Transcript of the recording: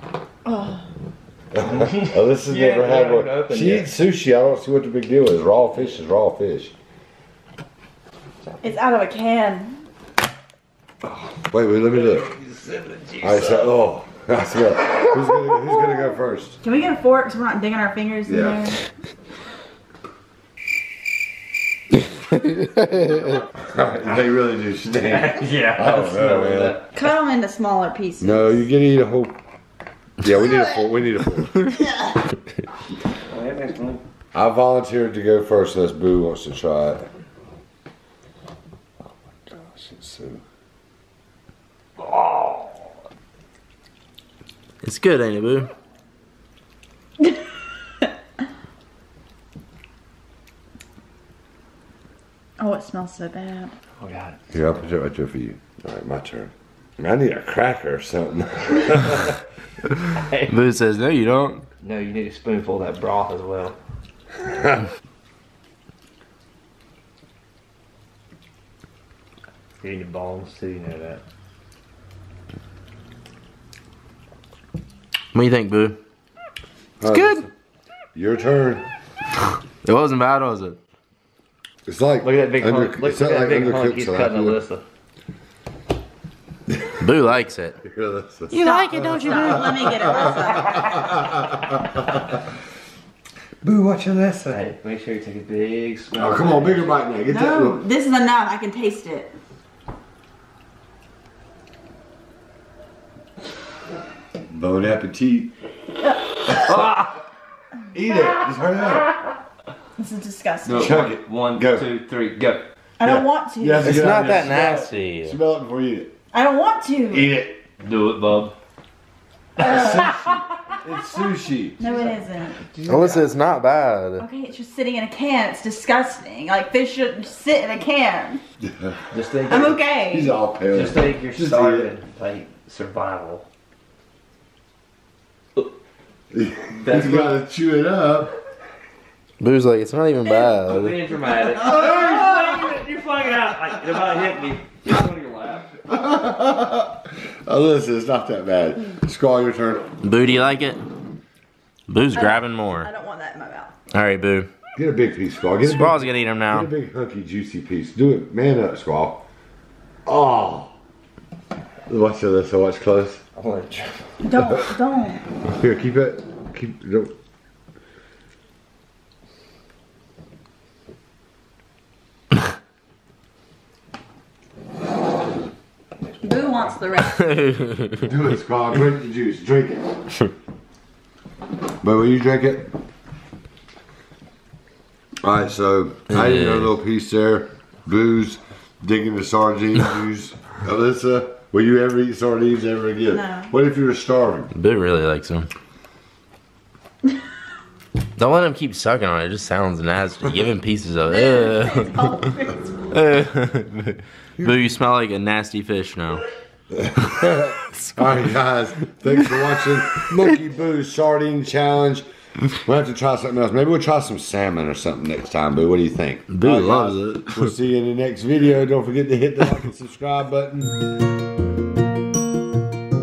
Oh, Alyssa's Yeah, never they had one. opened She yet. eats sushi. I don't see what the big deal is. Raw fish is raw fish. It's out of a can. Wait, wait, let me look. I said, oh, let's go. Who's gonna Who's gonna go first? Can we get a fork so we're not digging our fingers in there? they really do stink. yeah, I don't know, man. Cut them into smaller pieces. No, you can eat a whole. Yeah, we need a fork. We need a fork. I volunteered to go first unless Boo wants to try it. Oh my gosh, it's so. Oh. It's good, ain't it, Boo? Oh, it smells so bad. Oh god. Here, I'll put it right there for you. All right, my turn. I need a cracker or something. Boo says, no, you don't. No, you need a spoonful of that broth as well. You're eating bones too, you know that. What do you think, Boo? It's uh, good. Your turn. It wasn't bad, was it? It's like Look at that big under- hunk. Look, look at that big hunk he's cutting. Alyssa. Boo likes it. Here, listen. You like it, don't you, Boo? let me get it. Listen. Boo, watch your lesson. Hey, make sure you take a big smell. Oh, come on, bigger bite now. Get. No, Look. this is enough. I can taste it. Bon appetit. Eat it. Just hurry up. This is disgusting. No, Chug one, it. one, Go. two, three, go. I don't Yeah. want to. Yes. It's Get not that nasty. Smell it before you eat it. I don't want to. Eat it. Do it, bub. It's sushi. No, it isn't. Alyssa, it's not bad. Okay, it's just sitting in a can. It's disgusting. Like fish shouldn't sit in a can. Just think. I'm He's okay. all pale. Just think you're Just starving. Like survival. You That's what. gotta chew it up. Boo's like, it's not even bad. I'm bad. being dramatic. oh, you're flying out. Like, it about hit me. Get on your lap. Oh, Uh, listen, it's not that bad. Squall, your turn. Boo, do you like it? Boo's grabbing more. I don't want that in my mouth. All right, Boo. Get a big piece, Squall. Get a big, Squall's gonna eat him get a now. big hunky, juicy piece. Do it. Man up, Squall. Oh. Watch this. So watch close. I want to Don't, don't. Here, keep it. Keep. Don't. Boo wants the rest. Do it, Squall. Drink the juice. Drink it. but will you drink it? All right. So I did a little piece there. Boo's, digging the sardine juice. Alyssa, will you ever eat sardines ever again? No. What if you were starving? Boo really likes them. Don't let him keep sucking on it. It just sounds nasty. Give him pieces of it. Boo, you smell like a nasty fish now. All right, guys. Thanks for watching Monkey Boo's Sardine Challenge. We'll have to try something else. Maybe we'll try some salmon or something next time, Boo. What do you think? Boo right, loves guys. it. We'll see you in the next video. Don't forget to hit the like and subscribe button.